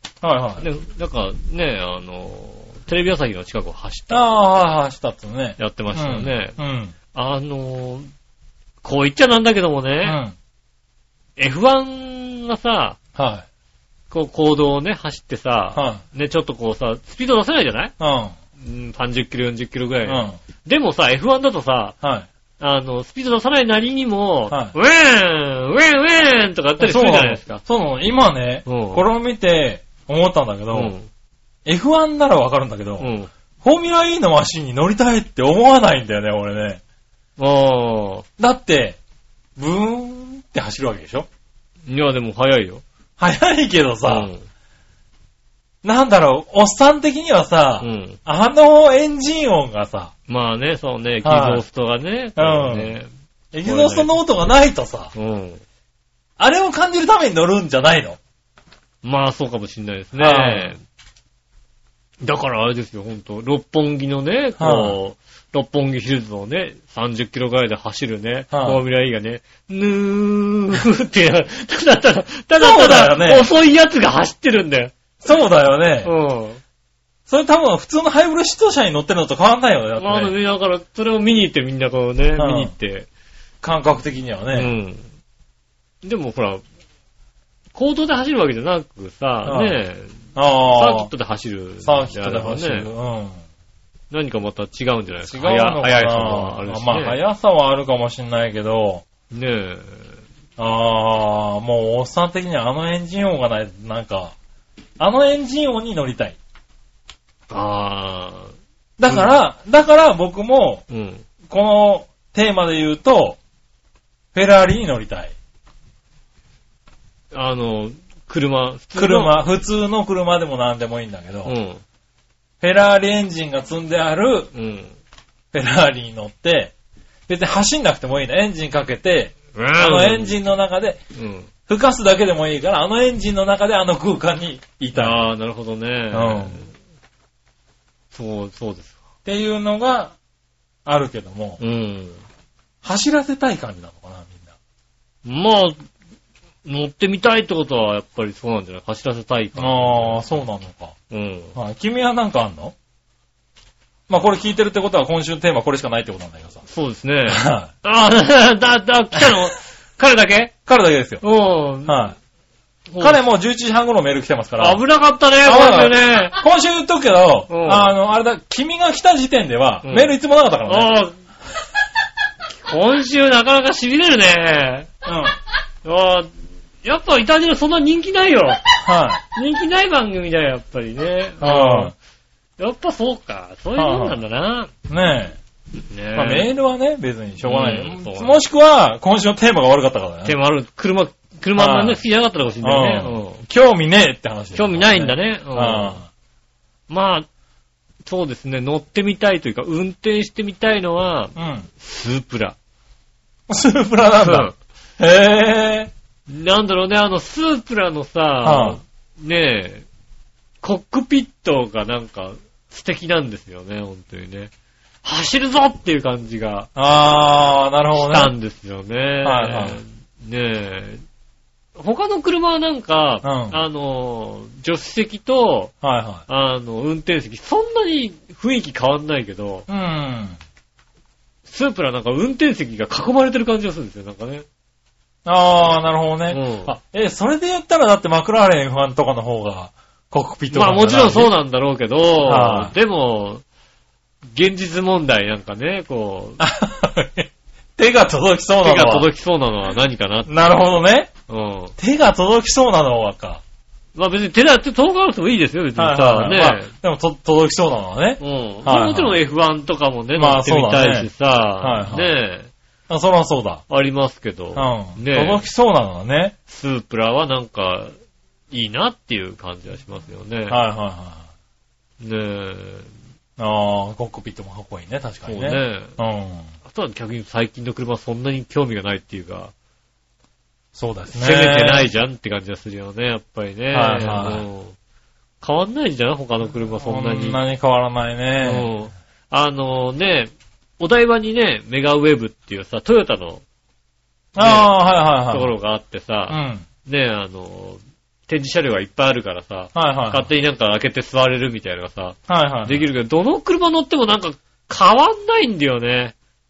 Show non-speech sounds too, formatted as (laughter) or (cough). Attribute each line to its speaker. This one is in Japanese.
Speaker 1: はい。
Speaker 2: ね、なんかね、あの、テレビ朝日の近くを走った、
Speaker 1: ああ、はいはい、したっつうね。
Speaker 2: やってましたよね。
Speaker 1: うん。
Speaker 2: あの、こう言っちゃなんだけども
Speaker 1: う
Speaker 2: ね、
Speaker 1: ん。
Speaker 2: F1 がさ、
Speaker 1: は
Speaker 2: こう、行動をね、走って
Speaker 1: い。
Speaker 2: さ、
Speaker 1: は
Speaker 2: ね、ちょっとこうさ、スピード出せないじゃない
Speaker 1: い。うん。
Speaker 2: うん、30キロ、40キロぐら
Speaker 1: う
Speaker 2: い、
Speaker 1: ん。はい。
Speaker 2: でもさ、F1 だとさ、あの、スピード出さないなりにも、
Speaker 1: はい
Speaker 2: ウェーンウェーンウェーンとかやったりするじゃないですか。
Speaker 1: そうなの。今ね、
Speaker 2: うん
Speaker 1: これを見て思ったんだけ
Speaker 2: う
Speaker 1: ど、
Speaker 2: ん。
Speaker 1: F1 ならわかるんだけど、
Speaker 2: うん。
Speaker 1: フォーミュラー E のマシンに乗りたいって思わないんだよね、俺ね。
Speaker 2: ああ。
Speaker 1: だって、ブーンって走るわけでしょ
Speaker 2: いや、でも早いよ。
Speaker 1: 速いけどさ、
Speaker 2: うん
Speaker 1: なんだろう、おっさん的にはさ、
Speaker 2: うん。
Speaker 1: あのエンジン音がさ、
Speaker 2: まあね、そうね、エキゾ
Speaker 1: はい
Speaker 2: ーストがね、
Speaker 1: うん
Speaker 2: ね
Speaker 1: エキゾーストの音がないとさ、
Speaker 2: うん。
Speaker 1: あれを感じるために乗るんじゃないの
Speaker 2: まあそうかもしんないです
Speaker 1: はい
Speaker 2: ね。だからあれですよ、ほんと、六本木のね、
Speaker 1: は
Speaker 2: こう、六本木ヒルズをね、30キロぐらいで走るね、フ
Speaker 1: はい
Speaker 2: ォーミュラ E がね、ぬーってや、ただただ、た
Speaker 1: そう
Speaker 2: だ
Speaker 1: だ
Speaker 2: ただ、
Speaker 1: よね
Speaker 2: 遅いやつが走ってるんだよ。
Speaker 1: そうだよね。
Speaker 2: う
Speaker 1: それ多分普通のハイブリッド車に乗ってるのと変わんないよね。だ
Speaker 2: ん。まあ
Speaker 1: ってね
Speaker 2: ね、だから、それを見に行ってみんなこうね、見
Speaker 1: はい
Speaker 2: に行って。
Speaker 1: 感覚的には
Speaker 2: う
Speaker 1: ね。
Speaker 2: ん。でもほら、行動で走るわけじゃなくさ、
Speaker 1: うん
Speaker 2: ねえ、サーキ
Speaker 1: あ
Speaker 2: ットで走る。
Speaker 1: あ、サーキットで走
Speaker 2: あれ
Speaker 1: る。
Speaker 2: は
Speaker 1: う
Speaker 2: ね。
Speaker 1: ん。
Speaker 2: 何かまた違うんじゃないです
Speaker 1: 違う
Speaker 2: か。
Speaker 1: のかな
Speaker 2: 速い速さもあるし、ね。
Speaker 1: まあ、速さはあるかもしんないけど、
Speaker 2: ねえ。
Speaker 1: ああ、もうおっさん的にはあのエンジン音がない、なんか、あのエンジン音に乗りたい。
Speaker 2: あ
Speaker 1: だから、だから僕も、
Speaker 2: ー。うん。
Speaker 1: このテーマで言うと、フェラーリに乗りたい。
Speaker 2: あの、車、普通の。
Speaker 1: 車、普通の車でも何でもいいんだけど、
Speaker 2: う
Speaker 1: フ
Speaker 2: ん。
Speaker 1: ェラーリエンジンが積んである
Speaker 2: うん。
Speaker 1: フェラーリに乗って、別に走んなくてもいいの。エンジンかけて、あ
Speaker 2: あ
Speaker 1: のエン
Speaker 2: ン。
Speaker 1: ジンの中で、
Speaker 2: うん。
Speaker 1: 吹かすだけでもいいから、あのエンジンの中であの空間にいたい。
Speaker 2: あー、なるほどね。
Speaker 1: うん
Speaker 2: そう、そうです。
Speaker 1: っていうのがあるけども、
Speaker 2: うん。
Speaker 1: 走らせたい感じなのかな、みんな。
Speaker 2: まあ、乗ってみたいってことはやっぱりそうなんじゃない走らせたいから。
Speaker 1: ああ、そうなのか。
Speaker 2: うん。
Speaker 1: はい、君はなんかあんのまあこれ聞いてるってことは今週のテーマこれしかないってことなんだけどさ。
Speaker 2: そうですね。
Speaker 1: はい
Speaker 2: あー、だ、だ、来たの彼だけ
Speaker 1: (laughs) 彼だけですよ。
Speaker 2: うん。
Speaker 1: はい。
Speaker 2: うん
Speaker 1: 彼も11時半頃メール来てますから。
Speaker 2: 危なかったね、
Speaker 1: 危なかっ
Speaker 2: 今週
Speaker 1: た
Speaker 2: ね。
Speaker 1: 今週言っとくけど、
Speaker 2: うん
Speaker 1: あの、あれだ、君が来た時点では、
Speaker 2: うん
Speaker 1: メールいつもなかったからね。
Speaker 2: ああ。今週なかなか痺れるね。
Speaker 1: うん。
Speaker 2: ああ、やっぱイタジェラそんな人気ないよ。
Speaker 1: は
Speaker 2: 人気ない番組だよ、やっぱりね。
Speaker 1: い。は
Speaker 2: うんやっぱそうか。そういうもんなんだな。
Speaker 1: い。ねえ。まあ、メ
Speaker 2: ね
Speaker 1: ールはね、別にしょうがないよ
Speaker 2: うんそう
Speaker 1: もしくは、今週のテーマが悪かったから
Speaker 2: え。
Speaker 1: ね
Speaker 2: 手。もある。車、車の
Speaker 1: は
Speaker 2: ね、
Speaker 1: い
Speaker 2: 好きじゃなかったかもしれないね。
Speaker 1: うん興味ねえって話
Speaker 2: う
Speaker 1: で
Speaker 2: ん
Speaker 1: す
Speaker 2: 興味ないんだ。ね。う
Speaker 1: うんん。は
Speaker 2: まあ、そうですね。乗ってみたいというか、運転してみたいのは、
Speaker 1: いうん。
Speaker 2: スープラ。
Speaker 1: スープラなんだ。へえ。
Speaker 2: なんだろうね、あの、スープラの
Speaker 1: は
Speaker 2: さ、ねえ、コックピットがなんか素敵なんですよね、本当にね。走るぞっていう感じが
Speaker 1: あー、なる
Speaker 2: し
Speaker 1: ほ
Speaker 2: た
Speaker 1: どね。
Speaker 2: んですよね。
Speaker 1: はいはい
Speaker 2: ねえ。他の車はなんか、
Speaker 1: うん
Speaker 2: あの、助手席と、
Speaker 1: はいは
Speaker 2: あの、運転席、そんなに雰囲気変わんないけど、
Speaker 1: い。うん。
Speaker 2: スープラなんか運転席が囲まれてる感じがするんですよ、なんかね。
Speaker 1: あー、なるほどね。
Speaker 2: うん
Speaker 1: あえ、それで言ったらだってマクラーレン1とかの方が、コックピット
Speaker 2: まあもちろんそう
Speaker 1: だ。
Speaker 2: なんだろうけど、
Speaker 1: はい
Speaker 2: でも、現実問題なんかね、こう、
Speaker 1: (laughs) 手が届きそうな
Speaker 2: 手
Speaker 1: の
Speaker 2: が
Speaker 1: は。
Speaker 2: 届きそうなのは何かな。
Speaker 1: なるほどね。
Speaker 2: うん。
Speaker 1: 手が届きそうなのはか。
Speaker 2: まあ別に手だって遠くあるともいいですよ、別にさ、
Speaker 1: はいはいはい
Speaker 2: ね。
Speaker 1: まあでもと、届きそうなのはね
Speaker 2: う。ん。
Speaker 1: はいはい
Speaker 2: もちろん F1 とかもね、
Speaker 1: まあ
Speaker 2: 乗ってみたいしさ、
Speaker 1: そうだ
Speaker 2: ね
Speaker 1: ねあ、そらそうだ。
Speaker 2: ありますけど、
Speaker 1: うん。
Speaker 2: ね
Speaker 1: 届きそうなのはね。
Speaker 2: スープラはなんか、いいなっていう感じはしますよね。
Speaker 1: はいはいはい。
Speaker 2: ねえ。
Speaker 1: ああ、コックピットもかっこいいね、確か
Speaker 2: そう
Speaker 1: にね。
Speaker 2: ね。
Speaker 1: うん。
Speaker 2: あとは逆に最近の車はそんなに興味がないっていうか、
Speaker 1: そうですね。
Speaker 2: 攻めてないじゃんって感じがするよね、やっぱりね。
Speaker 1: はいはい
Speaker 2: うん変わんないじゃん他の車そんなに。
Speaker 1: そんなに変わらないね。
Speaker 2: うんあのね、お台場にね、メガウェーブっていうさ、トヨタの
Speaker 1: ああ、は
Speaker 2: と
Speaker 1: いはい
Speaker 2: こ
Speaker 1: はい。
Speaker 2: ろがあって
Speaker 1: う
Speaker 2: さ、
Speaker 1: ん。
Speaker 2: ね、あの、展示車両がいっぱいあるからさ、
Speaker 1: はいはい。
Speaker 2: 勝手になんか開けて座れるみたいなのがさ、
Speaker 1: はいはい。
Speaker 2: できるけど、どの車乗ってもなんか変わんないんだよね。